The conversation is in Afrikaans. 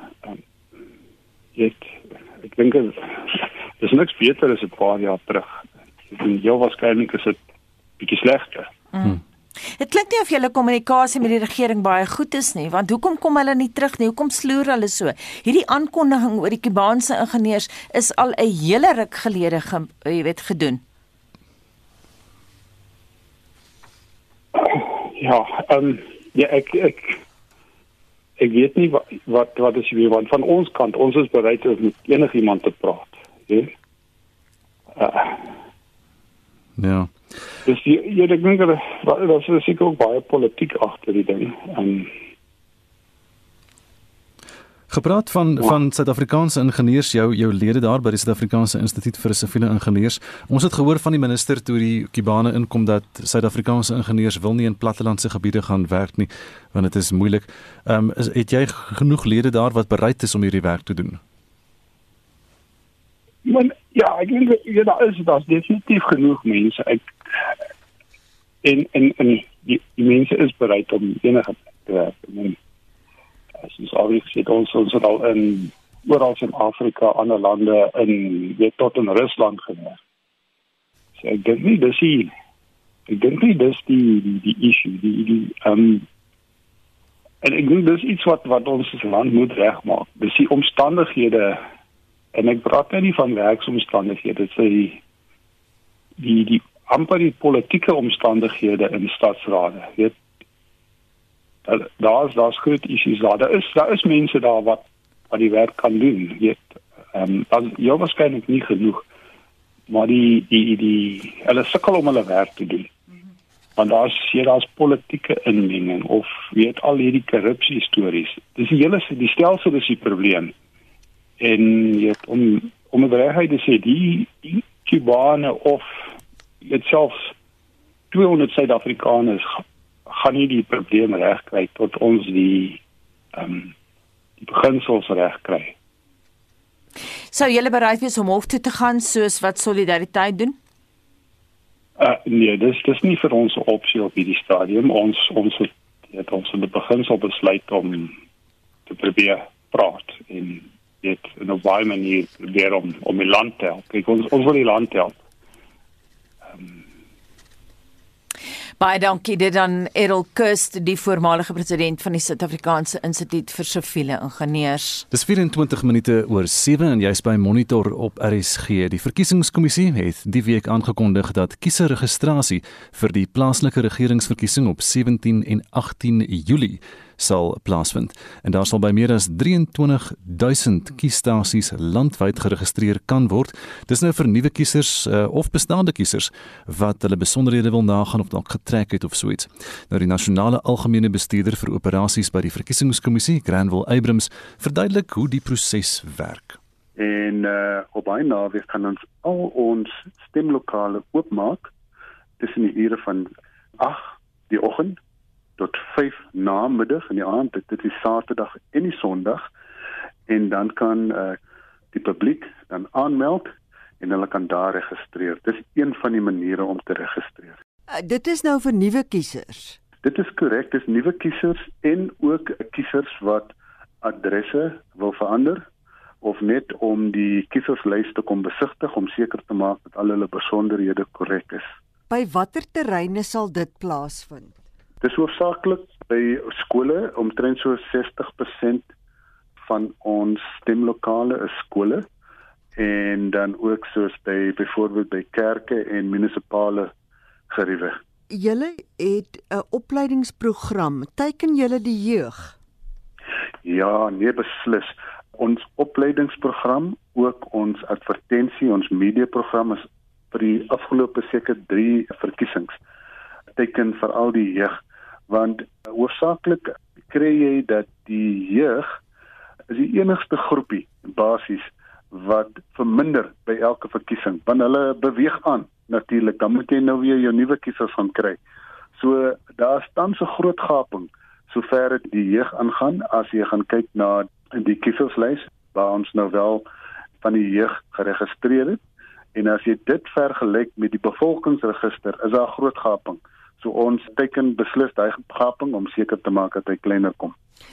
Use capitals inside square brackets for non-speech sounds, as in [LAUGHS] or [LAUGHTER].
Um, ek ek dink dit [LAUGHS] is niks beter as 'n paar jaar terug. Ek dink jou waarskynlik is dit bietjie slegter. Mm. Dit klink nie of julle kommunikasie met die regering baie goed is nie, want hoekom kom hulle nie terug nie? Hoekom sloer hulle so? Hierdie aankondiging oor die Kubaanse ingenieurs is al 'n hele ruk gelede, jy weet, gedoen. Ja, ehm um, ja, ek ek ek weet nie wat wat wat is wie want van ons kant, ons is bereid om met enigiemand te praat, hè. Uh, ja. Dis jy jy dink dat daar is seker ook baie politiek agter die ding. En Gepraat van ja. van Suid-Afrikaanse ingenieurs jou jou lede daar by die Suid-Afrikaanse Instituut vir Siviele Ingenieurs. Ons het gehoor van die minister toe die Kubane inkom dat Suid-Afrikaanse ingenieurs wil nie in plattelandse gebiede gaan werk nie want dit is moeilik. Ehm um, het jy genoeg lede daar wat bereid is om hierdie werk te doen? Maar ja, ek dink jy daar is daar definitief genoeg mense. Ek en en en die, die mense is bereid om enige te werk. En as jy al gesê ons ons het al in oral in Afrika, ander lande in weet tot in Rusland gewerk. So ek dink nie dis die ek dink nie dis die die, die issue die die ehm um, en ek dink dis iets wat wat ons as land moet regmaak. Dis die omstandighede en ek praat nou nie van werksomstandighede, dit is die die die amper die politieke omstandighede in stadsrade. Weet daar's daar's groot issues daar. Daar is daar is mense daar wat wat die werk kan doen. Weet ehm um, dan jy waarskynlik nie genoeg maar die die die hulle sukkel om hulle werk te doen. Want daar's hier daar's politieke inmenging of weet al hierdie korrupsie stories. Dis die hele die stelsel is die probleem. En jy om om 'n regheid te sê die die Kubane of dit selfs 200 Suid-Afrikaners gaan nie die probleem regkry tot ons die ehm um, die beginsels regkry. Sou julle bereid wees om hof toe te gaan soos wat solidariteit doen? Uh, nee, dis dis nie vir ons opsie op hierdie stadium. Ons ons het, het ons in die beginsel besluit om te probeer praat en dit in 'n baie manier probeer om om die land te help. Kyk, ons ons wil die land help. Um, Baie dankie dit aan Errol Kust, die voormalige president van die Suid-Afrikaanse Instituut vir Siviele Ingenieurs. Dis 24 minute oor 7 en jy's by Monitor op RSG. Die verkiesingskommissie het die week aangekondig dat kieserregistrasie vir die plaaslike regeringsverkiesing op 17 en 18 Julie sal plaasvind en daar sal by meer as 23000 kiesstasies landwyd geregistreer kan word. Dis nou vir nuwe kiesers uh, of bestaande kiesers wat hulle besonderhede wil nagaan of dalk getrek het of so iets. Nou die nasionale algemene bestuurder vir operasies by die verkiesingskommissie, Granville Abrams, verduidelik hoe die proses werk. En uh, op een naweek kan ons al ons stemlokale oopmaak tussen die ure van 8 die oggend tot 5 namiddag in die aand dit, dit is Saterdag en die Sondag en dan kan uh, die publiek dan aanmeld en hulle kan daar registreer. Dis een van die maniere om te registreer. Uh, dit is nou vir nuwe kiesers. Dit is korrek, dis nuwe kiesers en ook kiesers wat adresse wil verander of net om die kieserslys te kom besigtig om seker te maak dat al hulle besonderhede korrek is. By watter terreine sal dit plaasvind? Dis hoofsaaklik by skole, omtrent so 60% van ons stemlokale is skole en dan ook soos by byvoorbeeld by kerke en munisipale geriewe. Julle het 'n opleidingsprogram. Teiken julle die jeug? Ja, nee beslis. Ons opleidingsprogram, ook ons advertensie, ons mediaprogram is vir die afgelope seker 3 verkiesings teken vir al die jeug want hoofsaaklik kry jy dat die jeug is die enigste groepie basies wat verminder by elke verkiesing want hulle beweeg aan natuurlik dan moet jy nou weer jou nuwe kiesers gaan kry. So daar staan so groot gaping sover dit die jeug aangaan as jy gaan kyk na die kieserslys waar ons nou wel van die jeug geregistreer het. En as jy dit vergelyk met die bevolkingsregister is daar groot gaping So ons teken beslis daai gaping om seker te maak dat hy kleiner kom.